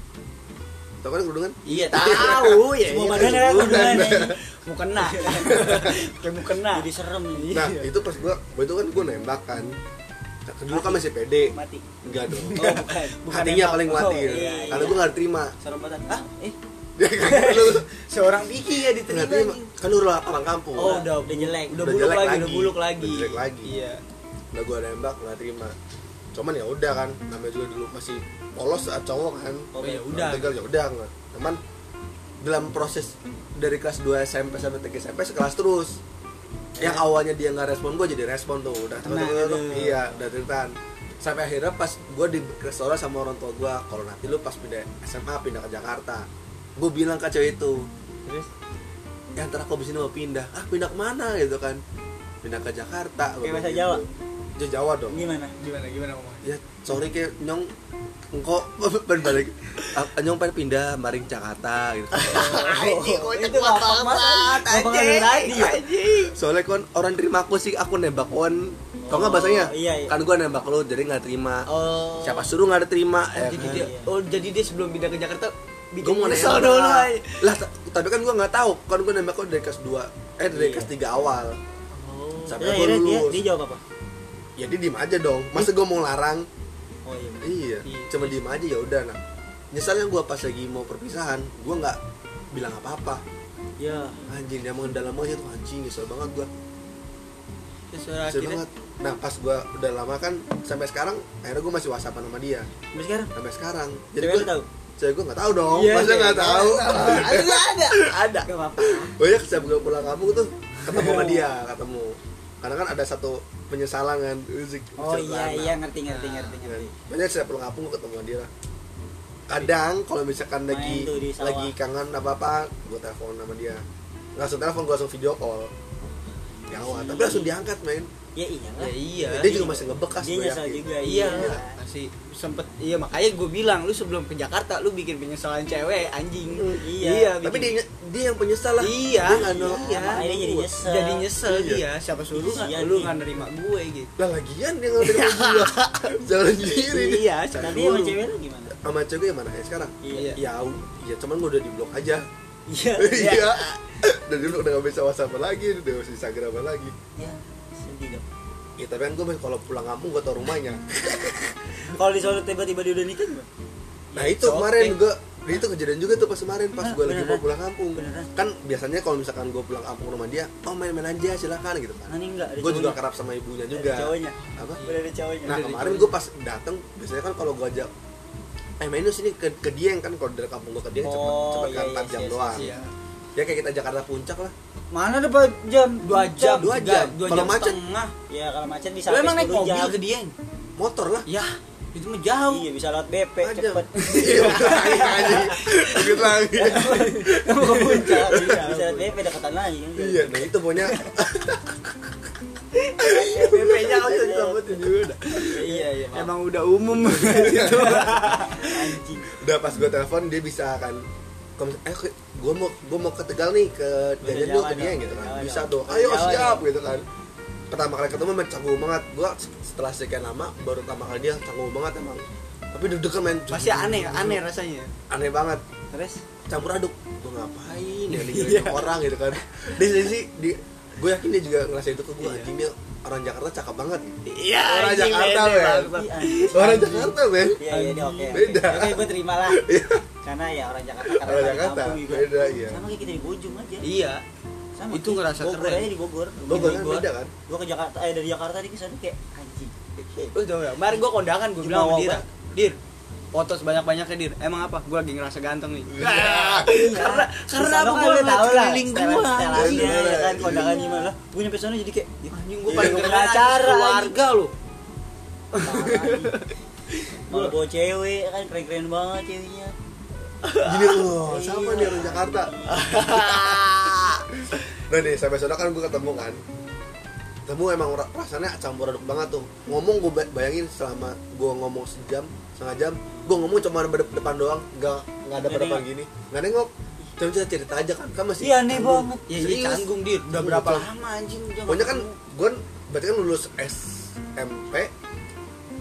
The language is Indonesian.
tau kan kerudungan iya tahu ya Semua iya. badan ada kerudungan, anjing. mau kena kayak mau kena Jadi serem nih. nah itu pas gua gua itu kan gua nembak kan dulu kan masih pede Mati. enggak dong Oh, bukan. bukan hatinya nembak. paling Oh, mati iya, iya. karena gua nggak terima serem banget. Ah, eh. dia kan lu seorang Diki ya diterima nggak terima anjing. kan lu orang kampung Oh, udah udah jelek. udah, Udah buluk jelek lagi, lagi. udah buluk lagi Udah jelek lagi. iya udah gua nembak nggak terima cuman ya udah kan namanya juga dulu masih polos saat cowok kan oh ya udah udah tegal ya udah nggak. cuman dalam proses dari kelas 2 SMP sampai 3 SMP sekelas terus Eh. yang awalnya dia nggak respon gue jadi respon tuh Nah, udah Tenang, tuh, tuh, tuh, aduh. iya udah tentan sampai akhirnya pas gue di restoran sama orang tua gue kalau nanti lu pas pindah SMA pindah ke Jakarta gue bilang ke cewek itu terus yang antara aku sini mau pindah ah pindah kemana gitu kan pindah ke Kayak Jakarta gua bilang bahasa gitu. Jawa? Ya, Jawa dong Gimana? gimana gimana ngomongnya ya sorry ke nyong engkau pengen balik Ah, nyong pengen pindah maring Jakarta gitu Anjing, kocak itu kuat gampang banget. Gampang dari tadi ya. anjing. soalnya kon orang terima aku sih aku nembak kon tau nggak bahasanya Oh, iya, iya. kan gua nembak lo jadi nggak terima Oh. siapa suruh nggak terima Oh, ya jadi kan? dia, oh jadi dia sebelum pindah ke Jakarta bikin Gua mau nyesel nembak dulu. ay. lah ta- tapi kan gua nggak tahu kan gua nembak lo dari kelas 2 eh dari Iya. kelas 3 awal Oh. Sampai Terus gua akhirnya dia lulus. dia jawab apa? ya dia diem aja dong masa gua mau larang Oh iya. bener. iya Iya. cuma diem aja ya udah nah nyesalnya gua pas lagi mau perpisahan gua nggak bilang apa-apa Iya. anjing dia mau dalam aja ya tuh anjing nyesel banget gua Terus suara nyesel akhirnya banget nah pas gua udah lama kan sampai sekarang akhirnya gua masih whatsappan sama dia Sampai sekarang. sampai sekarang jadi Jadi gue lu tahu. cewek gue nggak tahu dong Iya, masa iya, nggak iya. tahu ada ada ada. Gak apa-apa. banyak setiap gue pulang kampung tuh ketemu sama dia ketemu karena kan ada satu penyesalan kan Uzik, Oh cerita iya anak. iya ngerti ngerti ngerti Iya. ngerti. banyak setiap pulang kampung gue ketemu sama dia lah kadang kalau misalkan Main lagi tuh di sawah. lagi kangen apa apa gue telepon sama dia Nggak langsung telepon gue langsung video call ya Iya. awal tapi langsung diangkat men Ya iya Ya lah. iya. dia juga masih ngebekas Dia gua nyesel yakin. juga. Iya, masih sempet. Iya makanya gue bilang lu sebelum ke Jakarta lu bikin penyesalan cewek anjing. Iya. tapi bikin- dia dia yang penyesal lah Iya, Dia nggak nolak. iya. Makanya jadi nyesel. jadi nyesel Iya. dia siapa suruh lu nggak Iya, lu iya. nggak nerima gue gitu. lah lagian dia nggak ada gua jalan sendiri dia. Iya, siapa Nanti suruh. Iya. sama cewek lu gimana? sama cewek yang mana ya sekarang Iya. ya ya cuman gua udah di blok aja Iya. iya dan dulu udah gak bisa whatsapp lagi udah gak bisa instagraman lagi Iya. Sedih dong. ya tapi kan gua masih- kalau pulang kampung gua tau rumahnya Kalau di Solo tiba-tiba dia udah nikah gimana? Nah itu Sok, kemarin eh. gue itu kejadian juga tuh pas kemarin pas Bener, gue lagi mau beneran. pulang kampung Beneran. kan biasanya kalau misalkan gue pulang kampung rumah dia oh main-main aja silakan gitu kan Nanti enggak ada gue juga cowoknya. kerap sama ibunya Ada juga cowoknya. apa Udah ada cowoknya. nah Udah ada kemarin cowoknya. gue pas dateng biasanya kan kalau gue ajak eh main dong sini ke, ke Dieng kan kalau dari kampung gue ke Dieng cepet Oh, cepet kan iya, 4 iya, jam iya, doang Iya. ya kayak kita Jakarta puncak lah Mana ada Pak? jam? Dua jam, Dua tiga, jam. dua Kalau jam macet. setengah. Ya kalau macet bisa Lu sampai emang naik 10 mobil jam. ke Dieng? motor lah Ya, itu mah jauh. Iya bisa lewat BP Empat jam. cepet. Iya, lagi lagi. Ikut lagi. Mau ke puncak bisa. Bisa lewat BP dekatan lagi. kan? Iya, nah itu pokoknya PP-nya langsung disambetin Iya, juga udah. Iya iya. maaf. Emang udah umum gitu. anjing. udah pas gue telepon dia bisa kan kom- eh gue mau gue mau ke Tegal nih ke Udah jajan dulu jalan ke dia dong, gitu kan jalan bisa dong. tuh ayo Jalan siap dong. gitu kan pertama kali ketemu emang canggung banget gue setelah sekian lama baru pertama kali dia canggung banget emang tapi deg-degan main Pasti aneh, aneh rasanya. aneh banget Terus campur aduk gue ngapain ya digilirin orang gitu kan di sisi di gue yakin dia juga ngerasa itu ke gue Iya. anjing dia orang Jakarta cakep banget Iya, Orang anjing, Jakarta, beda, men. Bang. Ih, anjing. orang Jakarta men Iya iya dia oke. oke. Beda. Oke gue terima lah. Iya. Karena ya orang Jakarta karena orang Jakarta kampung juga. beda iya Sama kayak kita di Bojong aja. Iya, Sama. itu kayak ngerasa Bogor keren. aja di Bogor. Bogor Di kan beda kan Gua ke Jakarta eh dari Jakarta di kesana kayak anjing. Lu tau gak? Kemarin gue kondangan, gue Cuma bilang sama wawah Dira banget. Dir, foto sebanyak-banyaknya Dir Emang apa? Gue lagi ngerasa ganteng nih Iya. Karena karena apa gue udah ngeliat tahu lah keliling gue setelannya Iya. ya kan kondangan gimana lah gue nyampe sana jadi kayak ya, Anjing gue Iya, paling gua keren punya acara, acara Keluarga lu malah bawa cewek kan keren-keren banget ceweknya gini loh sama nih orang Jakarta udah nih sampai sana kan gue ketemu kan ketemu emang ra- rasanya campur aduk banget tuh ngomong gue bayangin selama gue ngomong sejam setengah jam gue ngomong cuma ada depan doang nggak nggak ada Nggak depan nengok. gini nggak nengok cuma cerita cerita aja kan kan masih Iya, aneh canggung. banget. Iya, iya, Serius. canggung Dir Udah Canggung, berapa canggung. lama anjing udah pokoknya nggak kan ketemu. gue berarti kan lulus SMP